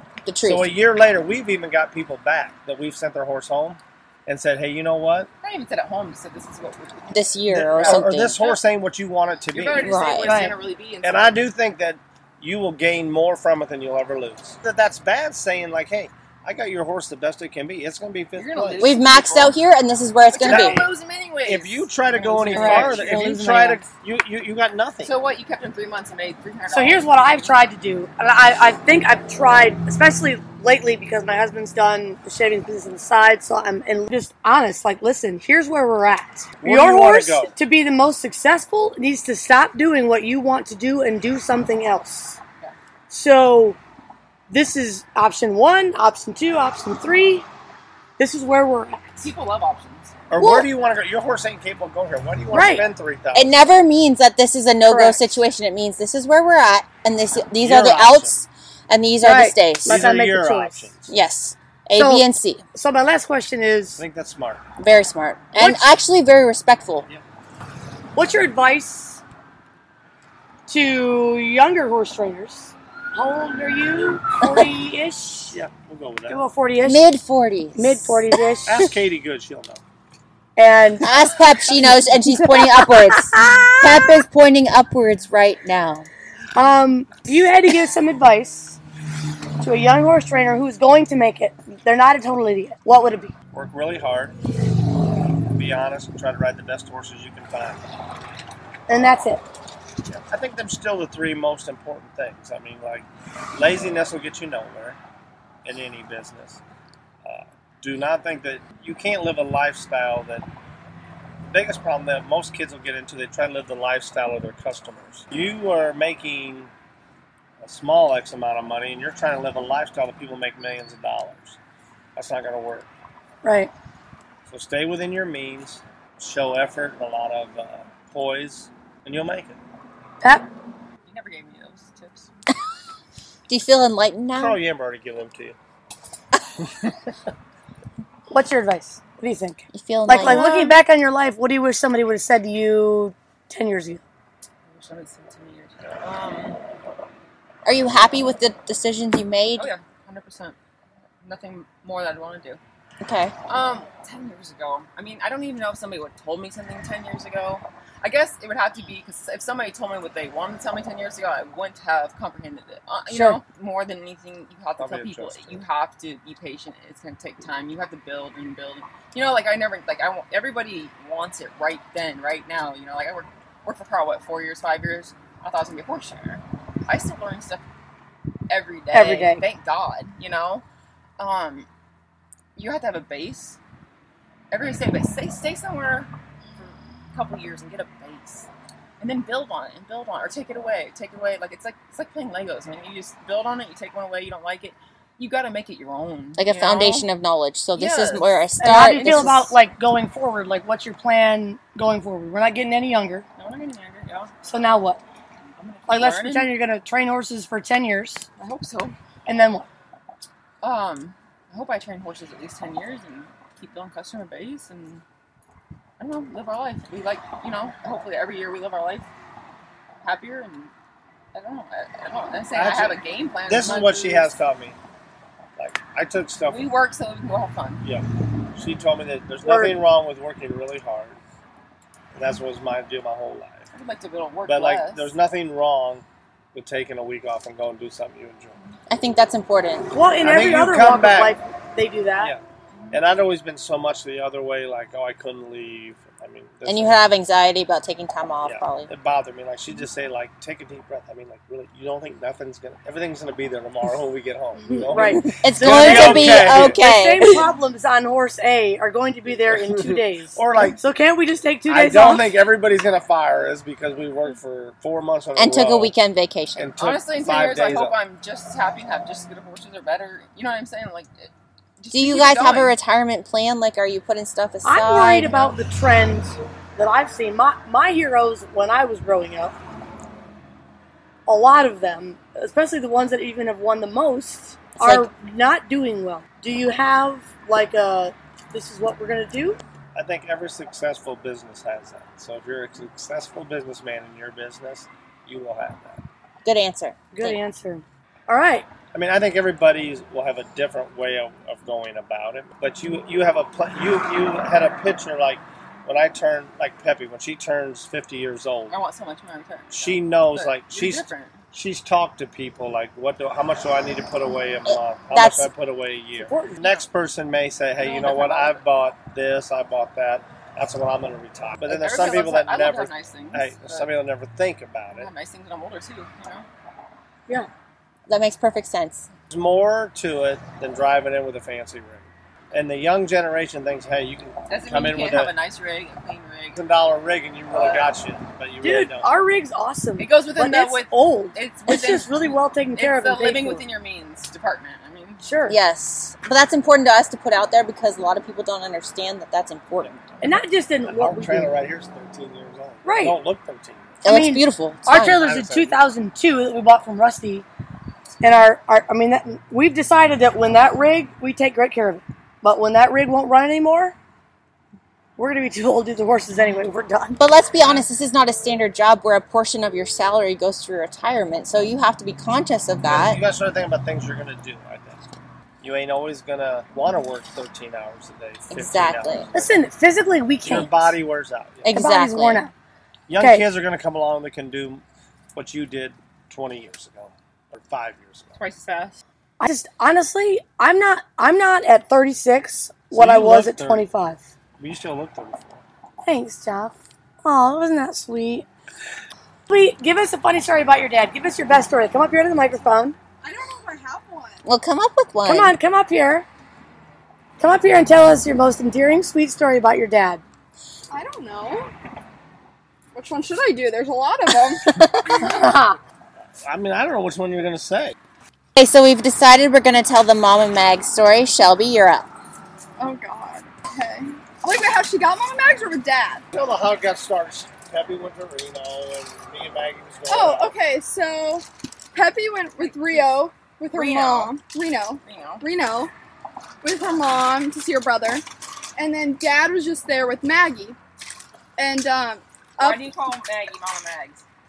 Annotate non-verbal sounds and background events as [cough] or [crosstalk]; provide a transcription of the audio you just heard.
The truth. So a year later, we've even got people back that we've sent their horse home and said, "Hey, you know what? I even said at home. Just said this is what we're doing. this year Th- or something. this horse ain't what you want it to You're be." better to say what it's Right. gonna really be. And I do think that you will gain more from it than you'll ever lose. That that's bad saying like, hey, I got your horse the best it can be. It's going to be fifth You're gonna place. lose. We've maxed out here, and this is where it's But going to you're be. gonna lose them anyways. If you try to You're go gonna any lose them Correct. anyways. farther, You're if you losing try money. to, you, you you got nothing. So what? You kept him three months and made three hundred. So here's what I've tried to do. and I, I think I've tried, especially lately because my husband's done the shaving business on the side, so I'm and just honest. Like, listen, here's where we're at. Where do Your you wanna horse go? to be the most successful needs to stop doing what you want to do and do something else. Yeah. So, this is option one, option two, option three. This is where we're at. People love options. Or Well- where do you want to go? Your horse ain't capable of going here. Why do you want Right. to spend three It thousand? never means that this is a no go Correct. situation. It means this is where we're at, and this these are Your the option. outs, and these are the Right. stays. Let These them are make the your choice. options. Yes, A, So- B, and C. So, my last question I is: think that's smart. Very smart, and Which- actually very respectful. What's your advice to younger horse trainers? How old are you? Forty-ish. Yeah, we'll go with that. About forty-ish. Mid forties, mid 40s ish. Ask Katie Good. She'll know. and Ask Pep, she knows, and she's pointing [laughs] upwards. Pep is pointing upwards right now. um, you had to give some advice to a young horse trainer who's going to make it. They're not a total idiot. What would it be? Work really hard. Be honest and try to ride the best horses you can find. And that's it. Yeah. I think them's still the three most important things. I mean, like laziness will get you nowhere in any business. Uh, do not think that you can't live a lifestyle that. The biggest problem that most kids will get into, they try to live the lifestyle of their customers. You are making a small X amount of money, and you're trying to live a lifestyle that people make millions of dollars. That's not going to work. Right. So stay within your means, show effort, a lot of uh, poise, and you'll make it. Pep? You never gave me those tips. Do you feel enlightened now? Charlie Amber already gave them to you. What's your advice? What do you think? You feel Like, like enlightened? looking back on your life, what do you wish somebody would have said to you 10 years ago? I wish I would send it to me. Or um, Are you happy with the decisions you made? oh yeah, hundred percent. Nothing more that I'd want to do. Okay. Um, ten years ago. I mean, I don't even know if somebody would have told me something ten years ago. I guess it would have to be because if somebody told me what they wanted to tell me ten years ago, I wouldn't have comprehended it. Uh, you Sure. know, more than anything, you have to Probably tell people adjust it. you have to be patient. It's going to take time. You have to build and build. You know, like I never like I want everybody wants it right then, right now. You know, like I work worked for Carl what four years, five years. I thought I was gonna be a horse trainer. I still learn stuff every day. Every day. Thank God. You know, um, you have to have a base. Every day, but stay stay somewhere for a couple years and get a base, and then build on it and build on it, or take it away, take it away. Like it's like it's like playing Legos. I mean, you just build on it. You take one away. You don't like it. You got to make it your own. Like a you know? foundation of knowledge. So this is Yes. where I And how do start. you This feel is- about like going forward? Like, what's your plan going forward? We're not getting any younger. No, I'm not getting younger, yeah. So now what? I'm gonna keep Like, let's learning. pretend you're going to train horses for 10 years, I hope so. and then what? Um, I hope I train horses at least ten years and keep building customer base and I don't know, live our life. We like, you know, hopefully every year we live our life happier and I don't know. I, I don't. I'm saying I have a game plan. This I'm is not what she doing has this. taught me. Like I took stuff. We work so we can go have fun. Yeah, she told me that there's Work. nothing wrong with working really hard. And that's what was my do my whole life. I would like to be able to work But less. like, there's nothing wrong with taking a week off and going and do something you enjoy. I think that's important. Well, in I every think you other come walk back. of life, they do that. Yeah. And I'd always been so much the other way, like, oh, I couldn't leave. I mean, this And you is- have anxiety about taking time off, Yeah, probably. It bothered me. Like she just say, like, take a deep breath. I mean, like, really, you don't think nothing's gonna, everything's gonna be there tomorrow when we get home, you know? [laughs] Right. It's It'll going be to be okay. okay. The same problems on horse A are going to be there in two days. Or like, so can't we just take two I days don't off? think everybody's gonna fire us because we worked for four months on And a took a row weekend vacation. And took Honestly, in ten five years, I days hope off. I'm just as happy and have just as good of horses or better. You know what I'm saying? Like, it- just Do you keep guys have a going. retirement plan? Like, are you putting stuff aside? I'm worried about the trend that I've seen. My my heroes when I was growing up, a lot of them, especially the ones that even have won the most, It's are like- not doing well. Do you have like a this is what we're gonna do? I think every successful business has that. So if you're a successful businessman in your business, you will have that. Good answer. Good Thank- answer. All right. I mean, I think everybody is- will have a different way of, of going about it. But you you have a pl- you you had a picture like when I turned like Peppy when she turns fifty years old, I want so much more return. she But knows like you're she's different. she's talked to people like what do, how much do I need to put away a month? How much That's- do I put away a year? Important. Next person may say, hey, you know what? I bought this, I bought that. That's what I'm going to retire. But then Like, there's some everybody people loves- that I love to never have nice things. Hey, but some people never think about I it. have nice things when I'm older too. You know. Yeah. That makes perfect sense. There's more to it than driving in with a fancy rig. And the young generation thinks, hey, you can Doesn't come mean in you with can't have a a nice rig, a clean rig. thousand dollar rig and you really got shit, but you really Dude, don't. our rig's awesome. It goes But within the it's with old. it's It's within just really well taken care it's of. the and paid living for. within your means department. I mean, Sure. Yes. But that's important to us to put out there because a lot of people don't understand that that's important. And not just in what Our we trailer do. right here is 13 years old. Right. Don't look 13. It I looks mean, beautiful. It's Our fine. trailer's in 2002 that we bought from Rusty. And our, our I mean, that, we've decided that when that rig, we take great care of it. But when that rig won't run anymore, we're going to be too old to do the horses anyway. We're done. But let's be honest, this is not a standard job where a portion of your salary goes to your retirement. So you have to be conscious of You that. got to start thinking about things you're going to do, I think. You ain't always going to want to work 13 hours a day. 15 Exactly. hours a day. Listen, physically, we Your can't. body wears out. Yeah. The body's Exactly. worn out. Young Okay. kids are going to come along that can do what you did 20 years ago or five years ago. twice as fast. I just, honestly, I'm not, I'm not at 36 So what I you was look at 30. 25. But you still look 34. Thanks, Jeff. Oh, wasn't that sweet? Please give us a funny story about your dad. Give us your best story. Come up here to the microphone. I don't know if I have one. Well, come up with one. Come on, come up here. Come up here and tell us your most endearing, sweet story about your [laughs] dad. I don't know. Which one should I do? There's a lot of them. I mean, I don't know which one you're going to say. Okay, so we've decided we're going to tell the Mom and Mag story. Shelby, you're up. oh God. Okay. Wait, wait. How she got Mama Mags or with Dad? Tell the how it got started. Peppy went to Reno, and me and Maggie was going. Oh, out. okay. So Peppy went with Rio with her Reno. mom. Reno. You know, Reno with her mom to see her brother, and then Dad was just there with Maggie. And um, why up- do you call them Maggie, Mama Mags?